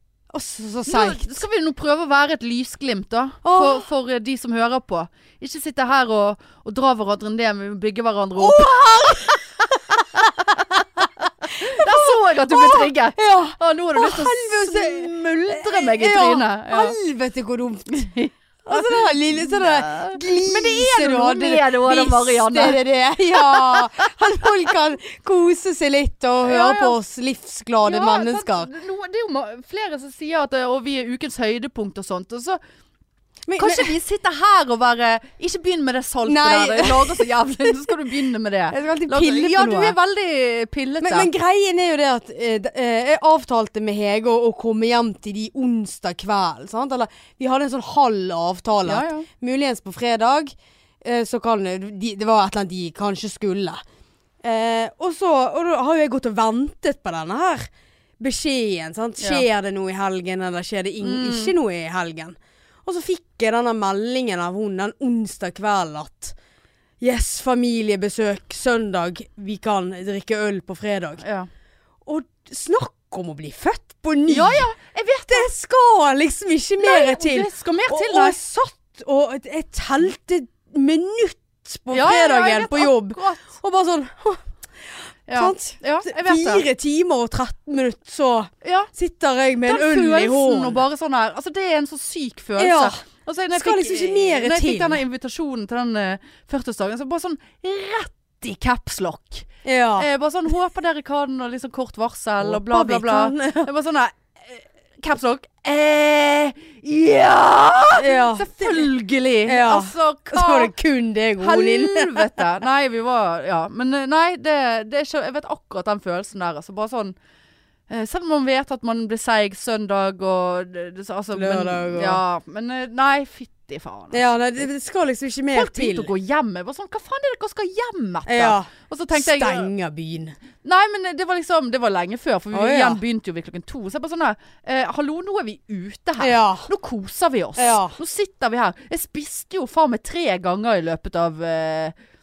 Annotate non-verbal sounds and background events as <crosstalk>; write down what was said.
Å, så, så Nå seigt. skal vi nå prøve å være et lysglimt, da. For, Åh. for eh, de som hører på. Ikke sitte her og, og dra hverandre ned, vi må bygge hverandre opp. <laughs> Der så jeg at du ble trigget. Ja. Å, nå har du lyst til å helvete. smuldre meg i trynet. Ja. Helvete hvor dumt. Altså det der lille sånne gliset Men det er du noe hadde. med det òg, da, Visst Marianne. er det det. <laughs> Ja. At folk kan kose seg litt og høre Ja, ja. på oss livsglade Ja, mennesker. sant. Nå- det er jo ma- flere som sier at eh, og vi er ukens høydepunkt og sånt. Og så Men- kanskje vi sitter her og bare Ikke begynn med det saltet Nei. der, det lager så jævlig. Så skal du begynne med det. Jeg skal alltid Lager- pille på ja, noe. du er veldig pillete. Men, men greien er jo det at eh, d- eh, jeg avtalte med Hege å, å komme hjem til de onsdag kveld. Sant? Eller vi hadde en sånn halv avtale. Ja, ja. at Muligens på fredag, eh, så kan de, Det var et eller annet de kanskje skulle. Eh, og så og da har jo jeg gått og ventet på denne her beskjeden. Ja. Sant? Mm. Skjer det noe i helgen, eller skjer det ing- ikke noe i helgen? Og så fikk jeg denne meldingen av hun den onsdag kvelden at Yes, familiebesøk søndag. Vi kan drikke øl på fredag. ja. Og snakk om å bli født på ny! ja ja, jeg vet Det skal liksom ikke mer til. det skal mer Og, til. og nei. jeg satt og jeg telte minutt på Ja, ja, ja, jeg fredagen vet på jobb. akkurat. Og bare sånn Ja. Sant? ja, jeg vet det. Fire timer og 13 minutter, så Ja. sitter jeg med en Den øl i følelsen og hånden. bare sånn her Altså, det er en så syk følelse. Ja. Altså, når jeg Skal fikk- liksom ikke mer Når jeg til. fikk denne invitasjonen til den eh, 40-årsdagen, så bare sånn rett i capslock. ja. Eh, bare sånn Håper dere kan, og liksom kort varsel, og bla, bla, bla. <laughs> Det var sånn der Capslock. Eh, ja! Ja. Selvfølgelig! Ja. Altså, Så var hva <laughs> det kun deg og Odin. Helvete! Nei, vi var Ja. Men eh, nei, det, det er ikke Jeg vet akkurat den følelsen der. Altså, bare sånn eh, Selv om man vet at man blir seig søndag og det, det, altså, Lørdag og- men, Ja. Men eh, nei, fytti faen. altså. Ja, nei, det, det skal liksom ikke mer Folk til. begynte å gå hjem. Jeg var sånn Hva faen er det dere skal hjem etter? Ja. Og så tenkte jeg Stenger byen. Nei, men det var liksom Det var lenge før, for vi Å, ja. igjen begynte jo ved klokken to. Så jeg bare sånn her eh, Hallo, nå er vi ute her. Ja. Nå koser vi oss. Ja. Nå sitter vi her. Jeg spiste jo faen meg tre ganger i løpet av eh,